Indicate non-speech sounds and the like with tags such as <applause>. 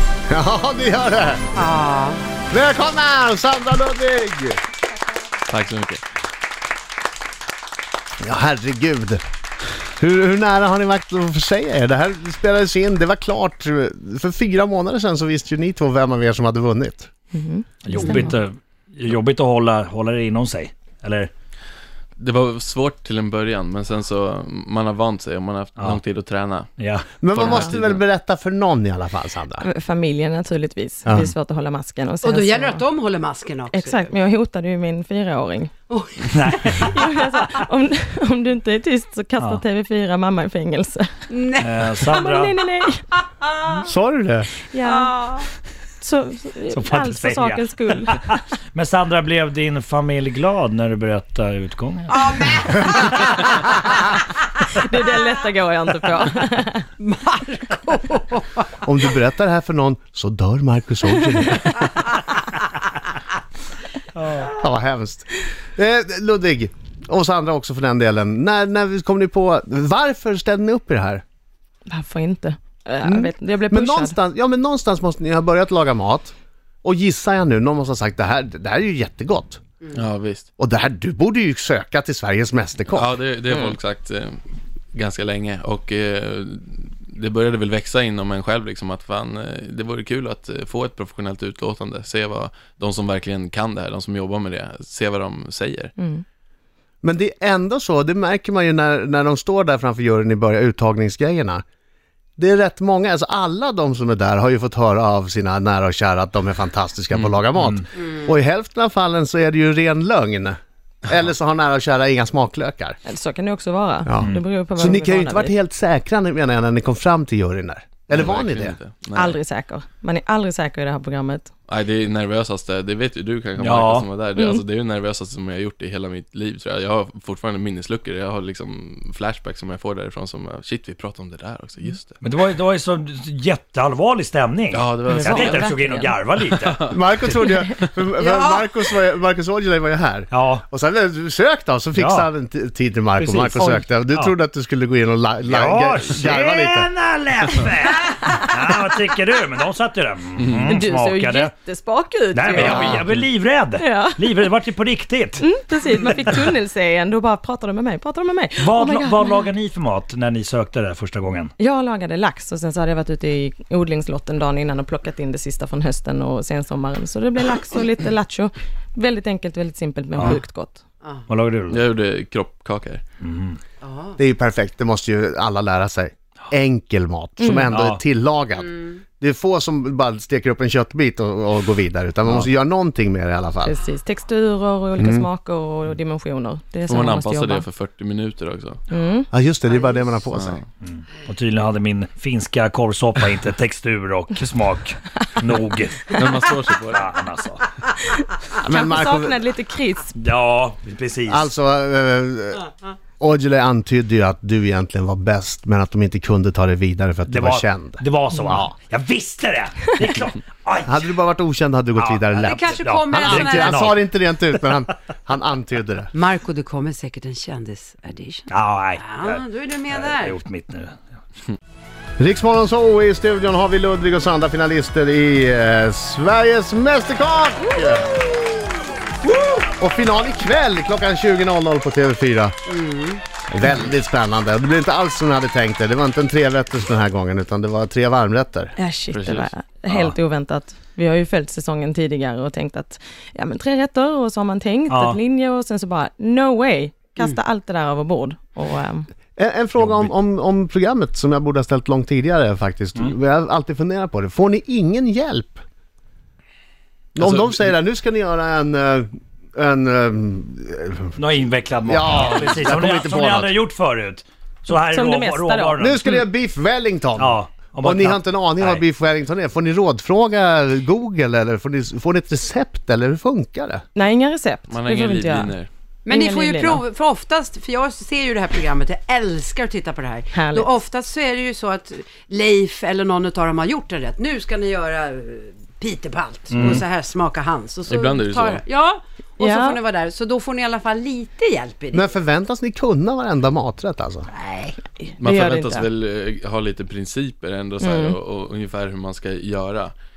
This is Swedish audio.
Ja, det gör det! Ja. Välkomna Sandra Ludvig! Tack så mycket. Ja, herregud. Hur, hur nära har ni varit att försäga er? Det här spelades in, det var klart. För fyra månader sedan så visste ju ni två vem av er som hade vunnit. Jobbigt, eh, jobbigt att hålla, hålla det inom sig. Eller? Det var svårt till en början, men sen så, man har vant sig och man har haft Ja. lång tid att träna. Ja. Men man den här måste väl tiden. berätta för någon i alla fall, Sandra? Familjen naturligtvis. Ja. Det är svårt att hålla masken. Och, sen Och då gäller det så- att de håller masken också. Alltså. Exakt, men jag hotade ju min fyraåring. Oj. Jag sa, Ah. om, om du inte är tyst så kastar Ja. TV4 mamma i fängelse. Nej. Eh, <laughs> Han bara, Sandra, nej, nej, nej. Sa du det? Ja, Ah. så, Så får jag allt inte för säga. sakens skull. men Sandra, blev din familj glad när du berättade utgången? Det är det lätta går jag inte på. <laughs> Om du berättar det här för någon så dör Marcus Aujalay. ja, vad hemskt. Eh, Ludvig, och Sandra också för den delen. När, när kom ni på, varför ställde ni upp i det här? Varför inte? Mm. Jag, vet, inte, jag blev Men pushad. någonstans, ja, men någonstans måste ni ha börjat laga mat. Och gissar jag nu, någon måste ha sagt det här, det här är ju jättegott. Ja, visst. Och det här, du borde ju söka till Sveriges Mästerkock. Ja, det, det har folk sagt eh, ganska länge och eh, det började väl växa inom en själv liksom att fan, eh, det vore kul att eh, få ett professionellt utlåtande, se vad de som verkligen kan det här, de som jobbar med det, se vad de säger. Mm. Men det är ändå så, det märker man ju när, när de står där framför juryn i början, uttagningsgrejerna. Det är rätt många, alltså alla de som är där har ju fått höra av sina nära och kära att de är fantastiska Mm. på att laga mat. Och i hälften av fallen så är det ju ren lögn. Eller så har nära och kära inga smaklökar. Eller Så kan det också vara. Ja. Det beror på vad Så vi ni är kan ju vana inte varit vid. helt säkra menar jag när ni kom fram till juryn där. Eller var ni Verkligen det? inte. Nej. Aldrig säker. Man är aldrig säker i det här programmet. Nej, det är nervösaste, det vet ju du kanske Ja. Marcus som var där. Det, Mm. alltså, det är ju nervösaste som jag har gjort i hela mitt liv tror jag. Jag har fortfarande minnesluckor, jag har liksom flashbacks som jag får därifrån som, ah, shit vi pratade om det där också, just det. Men det var, ju- det var ju så jätteallvarlig stämning. Ja, det var jag tänkte att verkligen. jag skulle gå in och garva lite. Marco trodde jag, för, för Marcus, var, ju- Marcus Aujalay var ju här. Ja, Och sen eh, sök då, så fixade Ja. han en t- tid till Marco. Precis. Marco Oj. sökte. Du Ja. trodde att du skulle gå in och la- la- ja gar- garva lite. tjena Leffe! ja, vad tycker du? Men de satt ju där. Mm, du ser ju smakade. jättespak ut Nej, ju. men jag, jag blev livrädd. Ja. Livrädd, det vart ju på riktigt. Mm, precis, man fick tunnelseende och bara pratar de med mig, pratar de med mig. Vad, Oh my la- God. vad lagar ni för mat när ni sökte det första gången? Jag lagade lax och sen så hade jag varit ute i odlingslotten dagen innan och plockat in det sista från hösten och sensommaren. Så det blev lax och lite lattjo. Väldigt enkelt, väldigt simpelt men sjukt gott. Vad lagade du? Jag gjorde kroppkakor. Det är ju perfekt, det måste ju alla lära sig. Enkel mat som ändå Ja. är tillagad. Det är få som bara steker upp en köttbit och, och går vidare, utan man måste göra någonting med det i alla fall. Precis, texturer och olika smaker och dimensioner. Det är så Mm. Får man man måste anpassa jobba. det för 40 minuter också. Ja just det, det är bara det man har på sig. Och tydligen hade min finska korvsoppa inte textur och smak nog. När man står sig på det. Fan alltså. Men Kanske Marco, saknade lite krisp. Ja, precis. alltså... Äh, Aujalay antydde ju att du egentligen var bäst, men att de inte kunde ta dig vidare för att du var, känd. Det var så? Ja. Ja. Jag visste det! Det <laughs> är klart. Aj. Hade du bara varit okänd hade du gått Ja, vidare Det lätt. kanske Ja, kommer en Han, sån antydde, här... han sa det inte rent ut, men han, han antydde det. Marco, det kommer säkert en kändis-edition. Ja, nej. Ja, då är du med Jag har där. gjort mitt nu. Riksmorgon så i studion har vi Ludvig och Sandra finalister i eh, Sveriges Mästerkock! Mm. Woo! Och final ikväll klockan 20.00 på TV4. Väldigt spännande. Och Det blev inte alls som jag hade tänkt det. Det var inte en trerätters den här gången utan det var tre varmrätter. Ja, shit, det Precis. var helt oväntat. Vi har ju följt säsongen tidigare och tänkt att, ja men tre rätter och så har man tänkt Ja. ett linje och sen så bara, no way, kasta Mm. allt det där över bord. Och, ehm, En, en fråga om, om, om programmet som jag borde ha ställt långt tidigare faktiskt. Mm. Jag har alltid funderat på det. Får ni ingen hjälp? om Alltså, de säger att nu ska ni göra en... eh, en eh, Någon invecklad mat. Ja, jag precis. Som, kommer ni, inte som på ni något. aldrig har gjort förut. Så här är Som det rå, mesta då. råvarorna. nu ska ni göra beef wellington! Ja. om man Och ni knappt- har inte en aning om vad Nej. beef wellington är. Får ni rådfråga Google eller får ni, får ni ett recept eller hur funkar det? nej, inga recept. Man har det får inga vi inte göra. livlinor. Men ni Ingen får ju livlina. prov, för oftast, för jag ser ju det här programmet, jag älskar att titta på det här. Härligt. Då oftast så är det ju så att Leif eller någon av dem har gjort det rätt. Nu ska ni göra eh, pitepalt och så här smaka hans. Och så Ibland är det tar- så. Ja, och så Ja. får ni vara där. Så då får ni i alla fall lite hjälp i det. Men förväntas ni kunna varenda maträtt alltså? Nej. Man Det gör det förväntas inte. Mm. väl eh, ha lite principer ändå så här, och, och ungefär hur man ska göra.